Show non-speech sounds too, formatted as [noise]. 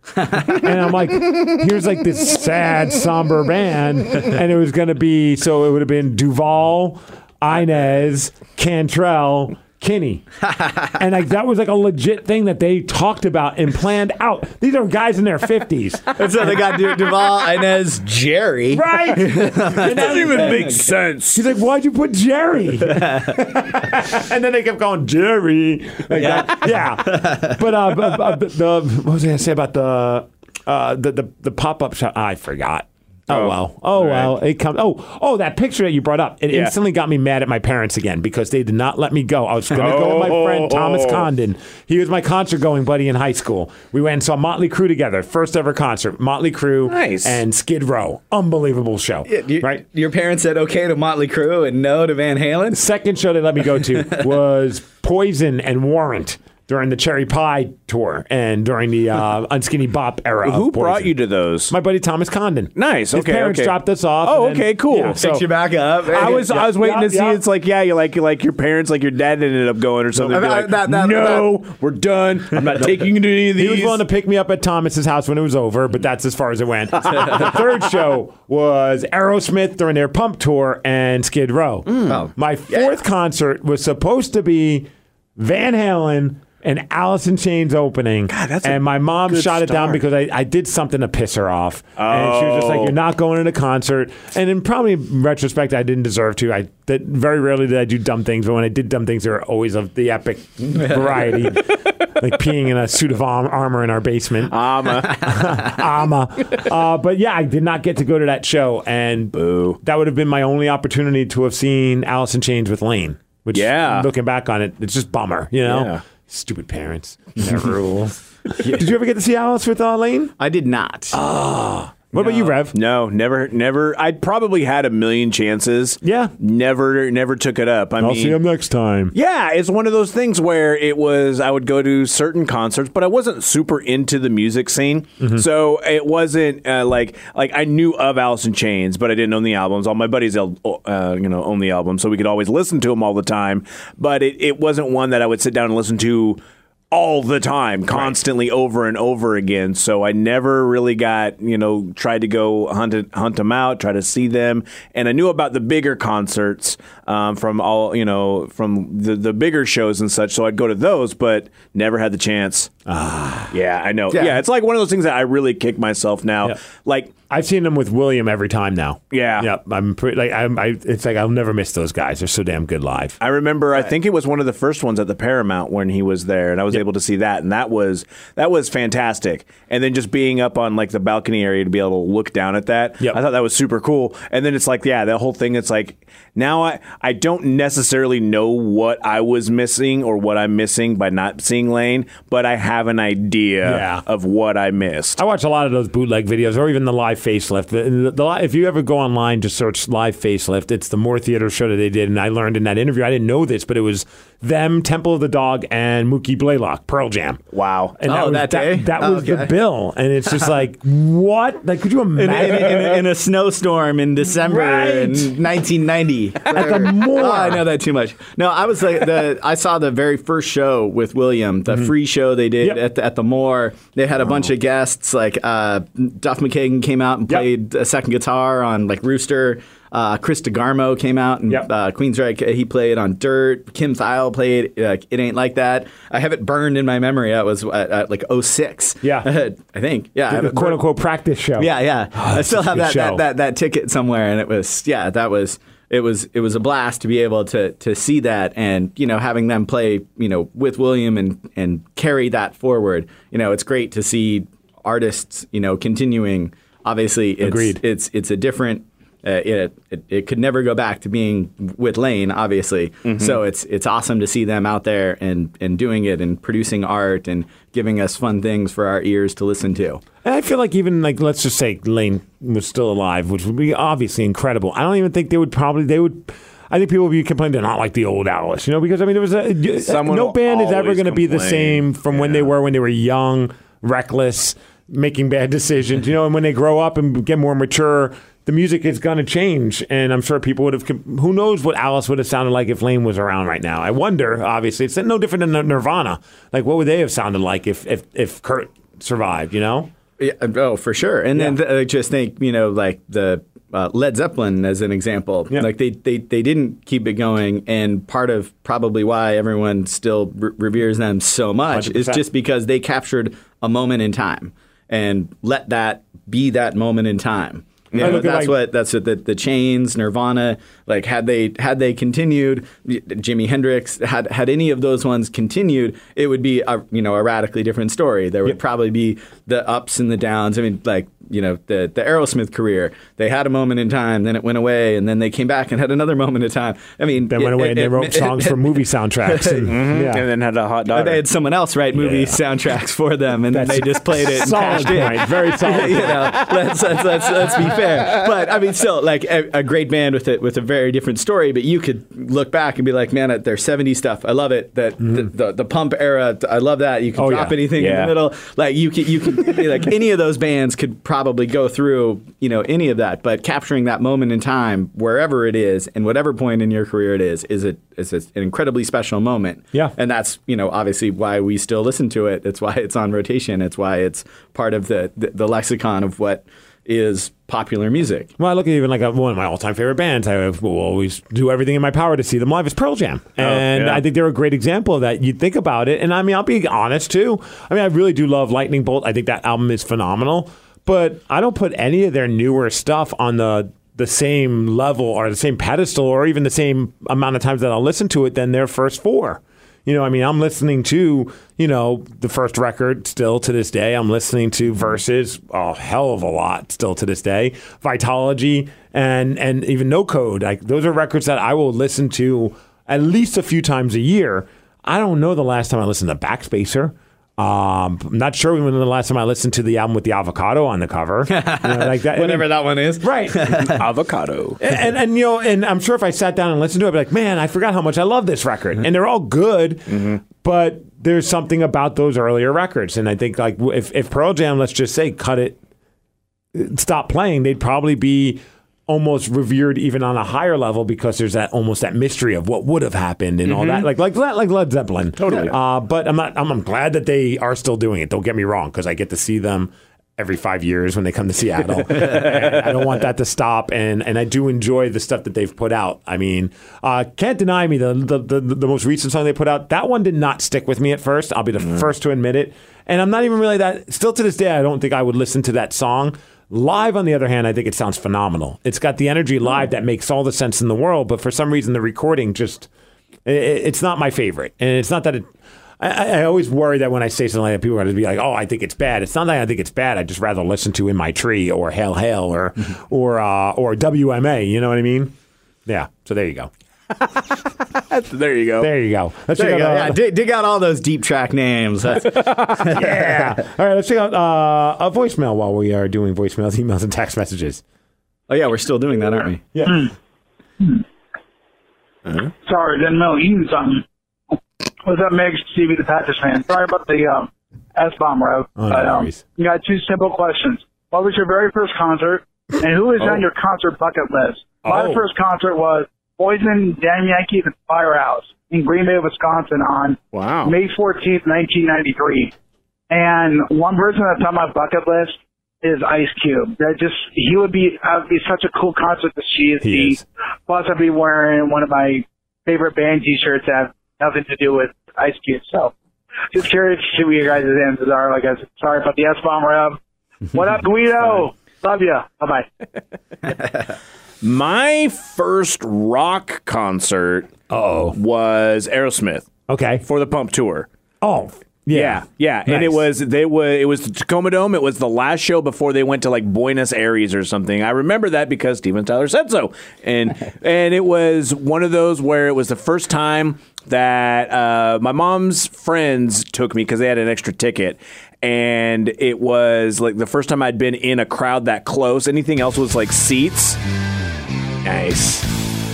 [laughs] and I'm like, here's like this sad, somber band, and it was to be so it would have been DuVall, Inez, Cantrell. Kinney, [laughs] and like that was like a legit thing that they talked about and planned out. These are guys in their fifties, And so they got Du- DuVall, Inez, Jerry. right? [laughs] It doesn't even make sense. He's like, why'd you put Jerry? [laughs] and then they kept going, Jerry. Like that. yeah. But uh, b- b- the what was I gonna say about the uh, the the, the pop up shop? I forgot. Oh, well. Oh well. Oh, it comes. Oh oh that picture that you brought up. It Yeah. instantly got me mad at my parents again because they did not let me go. I was going to go with my friend oh. Thomas Oh. Condon. He was my concert going buddy in high school. We went and saw Motley Crue together. First ever concert. Motley Crue Nice. and Skid Row. Unbelievable show. You- right. Your parents said okay to Motley Crue and no to Van Halen. Second show they let me go to [laughs] was Poison and Warrant during the Cherry Pie tour and during the uh, [laughs] Unskinny Bop era. Who of brought you to those? My buddy Thomas Condon. Nice, His okay, parents okay. dropped us off. Oh, then- okay, cool. yeah, Picked so- you back up. I was I was waiting yeah, to see. yeah. It's like yeah, you like you like your parents, like your dad ended up going or something. I- Be I- like, that- that- no, we're done. I'm not [laughs] taking you to any of these. He was willing to pick me up at Thomas's house when it was over, but that's as far as it went. [laughs] the third show was Aerosmith during their Pump tour and Skid Row. Oh. My fourth concert was supposed to be Van Halen and Alice in Chains opening. that's a and my mom shot it down because I, I did something to piss her off. And she was just like, Oh. You're not going to the concert. And in probably in retrospect, I didn't deserve to. I that very rarely did I do dumb things, but when I did dumb things, they were always of the epic [laughs] variety. like peeing in a suit of arm- armor in our basement. Uh, [laughs] Ama. Uh, but yeah, I did not get to go to that show, and Boo. that would have been my only opportunity to have seen Alice in Chains with Lane. Which, Yeah. looking back on it, it's just bummer, you know. Yeah. Stupid parents, their rules. [laughs] Did you ever get to see Alice with Lane? I did not. Ah. What about you, Rev? No, never, never. I probably had a million chances. Yeah. never, never took it up. I I'll mean, see him next time. Yeah, it's one of those things where it was I would go to certain concerts, but I wasn't super into the music scene, Mm-hmm. so it wasn't uh, like like I knew of Alice in Chains, but I didn't own the albums. All my buddies, uh, you know, own the albums, so we could always listen to them all the time. But it, it wasn't one that I would sit down and listen to all the time, constantly over and over again. So I never really got, you know, tried to go hunt it, hunt them out, try to see them. And I knew about the bigger concerts um, from all, you know, from the, the bigger shows and such. So I'd go to those, but never had the chance. Ah, yeah, I know. Yeah. Yeah, it's like one of those things that I really kick myself now. Yeah. Like, I've seen them with William every time now. Yeah. Yep. I'm pretty like I'm. I, it's like I'll never miss those guys. They're so damn good live. I remember. I think it was one of the first ones at the Paramount when he was there, and I was able to see that, and that was that was fantastic. And then just being up on like the balcony area to be able to look down at that, Yep. I thought that was super cool. And then it's like, yeah, the whole thing. It's like now I I don't necessarily know what I was missing or what I'm missing by not seeing Lane, but I have an idea Yeah. of what I missed. I watch a lot of those bootleg videos, or even the live facelift. The, the, the if you ever go online to search live facelift, it's the Moore Theater show that they did, and I learned in that interview. I didn't know this, but it was them, Temple of the Dog, and Mookie Blaylock, Pearl Jam. Wow. And Oh, that was, that day? That, Oh, was the bill, and it's just like [laughs] what? Like, could you in, in, imagine? in, in a snowstorm in December Right. in 1990 [laughs] At the Moore. Oh, I know that too much. No, I was like the I saw the very first show with William, the free show they did Yep. at the, at the Moore. They had a bunch of guests like uh, Duff McKagan came out and Yep. played a second guitar on like Rooster. Uh, Chris DeGarmo came out and Yep. uh, Queensryche. He played on Dirt. Kim Thayil played uh, It Ain't Like That. I have it burned in my memory. That was at, at like 06. Yeah. [laughs] I think. Yeah, I have the quote unquote practice show. yeah, yeah. I still have that, that, that that ticket somewhere, and it was yeah, that was it was it was a blast to be able to to see that, and you know having them play you know with William and and carry that forward. You know, it's great to see artists you know continuing. Obviously, it's Agreed. it's it's a different. Uh, it, it it could never go back to being with Lane, obviously. So it's it's awesome to see them out there and and doing it and producing art and giving us fun things for our ears to listen to. And I feel like even like let's just say Lane was still alive, which would be obviously incredible. I don't even think they would probably they would. I think people would be complaining they're not like the old Alice, you know, because I mean there was a Someone no band is ever going to be the same from when they were when they were young, reckless, making bad [laughs] decisions, you know, and when they grow up and get more mature. The music is going to change, and I'm sure people would have. Who knows what Alice would have sounded like if Lane was around right now? I wonder. Obviously, it's no different than Nirvana. Like, what would they have sounded like if if if Kurt survived? You know? Yeah, oh, for sure. And then Yeah. th- I just think, you know, like the uh, Led Zeppelin as an example. Yeah. Like they, they, they didn't keep it going. And part of probably why everyone still re- reveres them so much is 100%. just because they captured a moment in time and let that be that moment in time. That's like- what that's what the, the chains, Nirvana. Like had they had they continued, Jimi Hendrix had had any of those ones continued, it would be a you know a radically different story. There would Yep. probably be the ups and the downs. I mean, like you know the the Aerosmith career, they had a moment in time, then it went away, and then they came back and had another [laughs] moment in time. I mean, Then went it- away and it- they it- wrote songs for movie soundtracks. And, [laughs] mm-hmm. yeah. And then had a hot daughter. They had someone else write movie Yeah. soundtracks for them, and then they just played it solid cashed in. point. Very [laughs] solid. you know, let's, let's, let's, let's be fair. But I mean, still, like a, a great band with it with a very different story. But you could look back and be like, man, at their '70s stuff, I love it. That mm-hmm. the, the, the pump era, I love that. You can Oh, drop yeah. anything in the middle. Like you could, you could be [laughs] like [laughs] any of those bands could probably go through, you know, any of that. But capturing that moment in time, wherever it is, and whatever point in your career it is, is it is an incredibly special moment. Yeah. And that's, you know, obviously why we still listen to it. It's why it's on rotation. It's why it's part of the, the, the lexicon of what is popular music. Well, I look at even like a, one of my all-time favorite bands. I will always do everything in my power to see them live. Is Pearl Jam, oh, and yeah. I think they're a great example of that. You think about it, and I mean, I'll be honest too. I mean, I really do love Lightning Bolt. I think that album is phenomenal, but I don't put any of their newer stuff on the the same level or the same pedestal or even the same amount of times that I'll listen to it than their first four. You know, I mean, I'm listening to, you know, the first record still to this day. I'm listening to mm-hmm. Vs. a hell of a lot still to this day. Vitology and and even No Code. Like those are records that I will listen to at least a few times a year. I don't know the last time I listened to Backspacer Um, I'm not sure when the last time I listened to the album with the avocado on the cover. You know, [laughs] like that. Whatever that one is. Right. [laughs] Avocado. and, and, and, you know, and I'm sure if I sat down and listened to it, I'd be like, man, I forgot how much I love this record. And they're all good, but there's something about those earlier records. And I think like if, if Pearl Jam, let's just say, cut it, stop playing, they'd probably be almost revered even on a higher level because there's that almost that mystery of what would have happened and all that. Like like like Led Zeppelin. Totally. Uh, but I'm not I'm, I'm glad that they are still doing it. Don't get me wrong because I get to see them every five years when they come to [laughs] Seattle. I don't want that to stop and and I do enjoy the stuff that they've put out. I mean uh, can't deny me the, the the the most recent song they put out that one did not stick with me at first. I'll be the first to admit it. And I'm not even really that still to this day I don't think I would listen to that song Live, on the other hand, I think it sounds phenomenal. It's got the energy live that makes all the sense in the world, but for some reason, the recording just, i- i it's not my favorite. And it's not that it, I, I I always worry that when I say something like that, people are going to be like, oh, I think it's bad. It's not that I think it's bad. I'd just rather listen to In My Tree or Hail Hail or, or, uh, or WMA. You know what I mean? Yeah. So there you go. [laughs] There you go. There you go. Let's There you check go. out, Yeah, uh, dig, dig out all those deep track names. [laughs] Yeah. All right. Let's check out uh, a voicemail while we are doing voicemails, [laughs] emails, and text messages. oh yeah, we're still doing that, aren't we? Yeah. Sorry, didn't know you knew something. What's up, Migs? Stevie the Packers fan. Sorry about the um, S bomb route. Oh, no but um, you got two simple questions. What was your very first concert, and who is on your concert bucket list? My Oh. first concert was Poison, Damn Yankees, and Firehouse in Green Bay, Wisconsin on Wow. May 14th, 1993. And one person that's on my bucket list is Ice Cube. That just he would be I would be such a cool concert to see. He is. Plus, I'd be wearing one of my favorite band T-shirts that have nothing to do with Ice Cube. So, just curious to see what your guys' answers are. Like I said, sorry about the S bomb rub. [laughs] What up, Guido? Love you. Bye bye. [laughs] My first rock concert Oh. was Aerosmith Okay. for the Pump Tour. Oh. Yeah, yeah, and it was they was it was the Tacoma Dome. It was the last show before they went to like Buenos Aires or something. I remember that because Steven Tyler said so, and [laughs] and it was one of those where it was the first time that uh, my mom's friends took me because they had an extra ticket. And it was like the first time I'd been in a crowd that close. Anything else was like seats. Nice